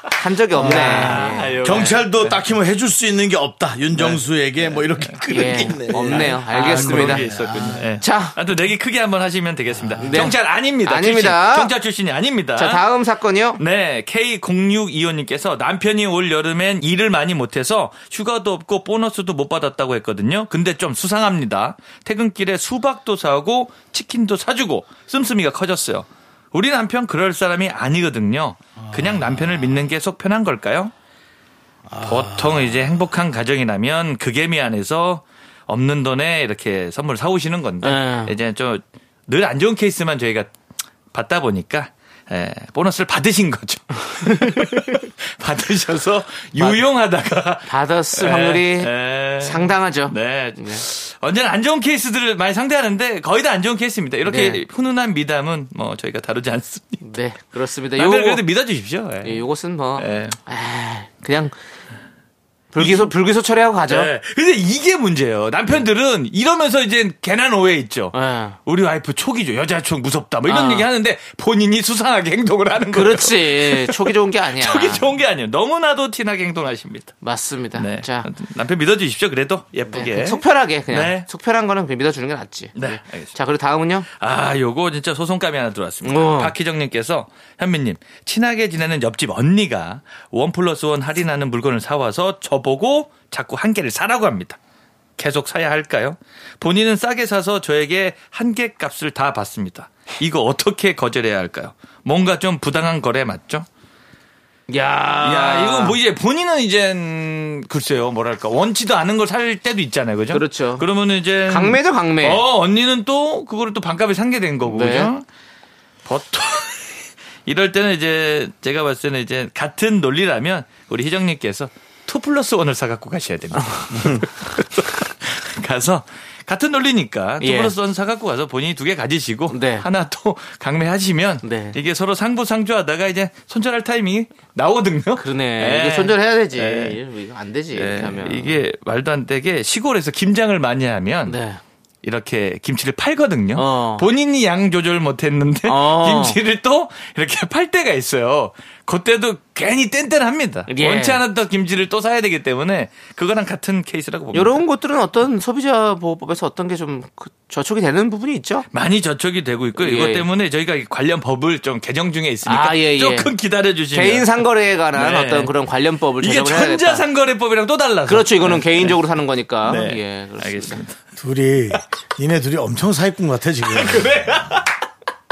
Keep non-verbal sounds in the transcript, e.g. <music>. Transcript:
한 적이 없네. 예, 아유, 경찰도 네. 딱히 뭐 해줄 수 있는 게 없다. 윤정수에게 뭐 이렇게 그런 예. 게 있네. 없네요. 아, 그런 알겠습니다. 게 있었군요. 예. 자. 아무튼 내기 크게 한번 하시면 되겠습니다. 경찰 아닙니다. 아닙니다. 출신. 경찰 출신이 아닙니다. 자 다음 사건이요. 네, K0625님께서 남편이 올 여름엔 일을 많이 못해서 휴가도 없고 보너스도 못 받았다고 했거든요. 근데 좀 수상합니다. 퇴근길에 수박도 사고 치킨도 사주고 씀씀이가 커졌어요. 우리 남편 그럴 사람이 아니거든요. 그냥 남편을 믿는 게 속 편한 걸까요? 보통 이제 행복한 가정이라면 극애미 안에서 없는 돈에 이렇게 선물 사오시는 건데 네. 이제 좀 늘 안 좋은 케이스만 저희가 받다 보니까 예, 보너스를 받으신 <laughs> 거죠. 받으셔서 유용하다가 받았을 예, 확률이 예. 상당하죠. 네. 언제나 안 좋은 케이스들을 많이 상대하는데 거의 다 안 좋은 케이스입니다. 이렇게 네. 훈훈한 미담은 뭐 저희가 다루지 않습니다. 네, 그렇습니다. 남들 요거 그래도 믿어주십시오. 예. 예, 요것은 뭐 예. 아, 그냥 불기소 불기소 처리하고 가죠. 네. 근데 이게 문제예요. 남편들은 이러면서 이제 괜한 오해 있죠. 예. 우리 와이프 촉이죠. 여자 촉 무섭다. 뭐 이런 아. 얘기 하는데 본인이 수상하게 행동을 하는 거예요. 그렇지. 촉이 좋은 게 아니야. <laughs> 촉이 좋은 게 아니에요. 너무나도 티나게 행동하십니다. 맞습니다. 네. 자, 남편 믿어주십시오. 그래도 네, 예쁘게. 그냥 속편하게 그냥 네. 속편한 거는 그냥 믿어주는 게 낫지. 예. 네, 알겠습니다. 자, 그리고 다음은요. 아, 요거 진짜 소송감이 하나 들어왔습니다. 어. 박희정님께서 현민님 친하게 지내는 옆집 언니가 원 플러스 원 할인하는 물건을 사와서 저보고 자꾸 한 개를 사라고 합니다. 계속 사야 할까요? 본인은 싸게 사서 저에게 한 개 값을 다 받습니다. 이거 어떻게 거절해야 할까요? 뭔가 좀 부당한 거래 맞죠? 야, 아. 야, 이거 뭐 이제 본인은 이젠 글쎄요, 뭐랄까 원치도 않은 걸 살 때도 있잖아요, 그죠? 그렇죠. 그러면은 이제 강매죠, 강매. 어, 언니는 또 그거를 또 반값에 산 게 된 거고, 네. 그죠? 보통 <laughs> 이럴 때는 이제 제가 봤을 때는 이제 같은 논리라면 우리 희정님께서 투 플러스 원을 사갖고 가셔야 됩니다. <laughs> 가서 같은 논리니까 투 예. 플러스 원 사갖고 가서 본인이 두 개 가지시고 네. 하나 또 강매하시면 네. 이게 서로 상부상조하다가 이제 손절할 타이밍이 나오거든요. 그러네. 예. 이게 손절해야 되지. 예. 이거 안 예. 되지. 이렇게 하면. 이게 말도 안 되게 시골에서 김장을 많이 하면 네. 이렇게 김치를 팔거든요. 어. 본인이 양 조절 못했는데 어. <laughs> 김치를 또 이렇게 <laughs> 팔 때가 있어요. 그때도 괜히 뗀뗀합니다. 예. 원치 않았던 김치를 또 사야 되기 때문에 그거랑 같은 케이스라고 봅니다. 이런 것들은 어떤 소비자 보호법에서 어떤 게 좀그 저촉이 되는 부분이 있죠. 많이 저촉이 되고 있고 요 예. 이것 때문에 저희가 관련 법을 좀 개정 중에 있으니까 아, 예, 예. 조금 기다려 주시면 개인 상거래에 관한 네. 어떤 그런 관련법을 이게 제정을 해야겠다. 전자 상거래법이랑 또 달라서 그렇죠. 이거는 개인적으로 사는 거니까. 네. 예, 그렇습니다. 알겠습니다. 둘이 니네 둘이 엄청 사기꾼 같아 지금.